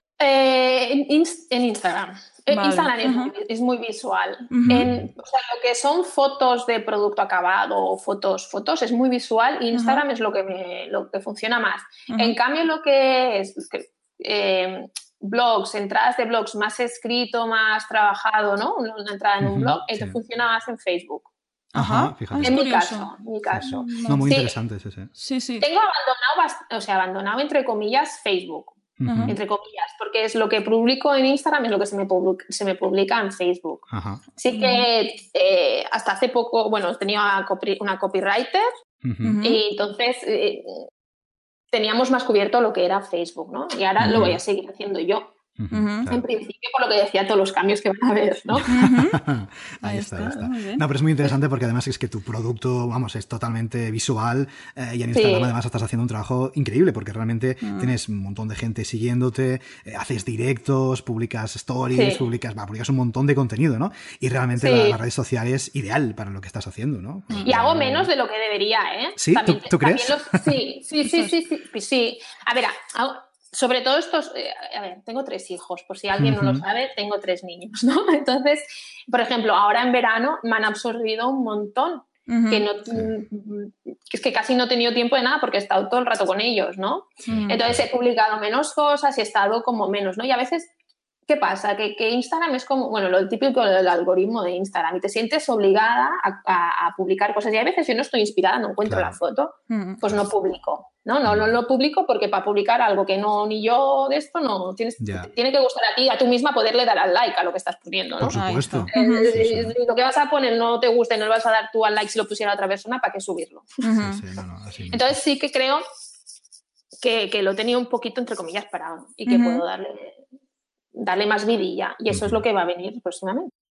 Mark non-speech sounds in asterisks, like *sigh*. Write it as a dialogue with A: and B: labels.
A: Eh, en, Inst- en Instagram. Eh,
B: Vale,
A: Instagram es, muy, es muy visual. En- o sea, lo que son fotos de producto acabado o fotos, fotos es muy visual y Instagram es lo que, me, lo que funciona más. En cambio, lo que es que, eh, blogs, entradas de blogs más escrito, más trabajado, ¿no? Una una entrada en un blog, eso
C: sí.
A: funciona más en Facebook.
B: Ajá,
C: fíjate.
A: En mi caso, en mi caso.
C: No, muy
A: Sí.
C: interesante ese.
B: Sí, sí.
A: Tengo abandonado, o sea, abandonado entre comillas Facebook, Entre comillas, porque es lo que publico en Instagram, es lo que se me publica, se me publica en Facebook.
C: Ajá.
A: Sí que eh, hasta hace poco, bueno, tenía una copywriter y entonces eh, teníamos más cubierto lo que era Facebook, ¿no? Y ahora lo voy a seguir haciendo yo. En
C: claro.
A: principio, por lo que decía, todos los cambios que van a haber, ¿no? *laughs*
C: Ahí
B: Ahí
C: está,
B: está,
C: ahí está.
B: muy bien.
C: No, pero es muy interesante porque además es que tu producto, vamos, es totalmente visual eh, y en Instagram
A: Sí.
C: además estás haciendo un trabajo increíble porque realmente
B: Mm.
C: tienes un montón de gente siguiéndote, eh, haces directos, publicas stories,
A: Sí.
C: publicas, va, publicas un montón de contenido, ¿no? Y realmente
A: Sí.
C: la, la red social es ideal para lo que estás haciendo, ¿no?
A: Y hago menos de lo que debería, ¿eh?
C: ¿Sí? ¿Tú-
A: También-
C: tú crees?
A: también los- sí, sí, sí, sí, sí, sí, sí. A ver, hago- sobre todo estos, eh, a ver, tengo tres hijos, por si alguien no lo sabe, tengo tres niños, ¿no? *laughs* Entonces, por ejemplo, ahora en verano me han absorbido un montón, que no, que es que casi no he tenido tiempo de nada porque he estado todo el rato con ellos, ¿no?
B: Ujú.
A: Entonces he publicado menos cosas y he estado como menos, ¿no? Y a veces, ¿qué pasa? Que, que Instagram es como, bueno, lo típico del algoritmo de Instagram y te sientes obligada a, a- a publicar cosas. Y a veces yo no estoy inspirada, no encuentro
C: Claro.
A: la foto,
B: Ujú.
A: pues no publico. No, no, no lo publico porque para publicar algo que no, ni yo de esto, no, tienes, te tiene que gustar a ti, a tú misma poderle dar al like a lo que estás poniendo, ¿no?
C: Por supuesto.
A: Eh.
C: Sí, sí.
A: Lo que vas a poner no te gusta y no le vas a dar tú al like si lo pusiera otra persona, ¿para qué subirlo?
B: Ujú.
C: Sí, sí, no, no, así mismo.
A: Entonces sí que creo que, que lo he tenido un poquito, entre comillas, parado y que puedo darle, darle más vidilla. Y eso es lo que va a venir próximamente.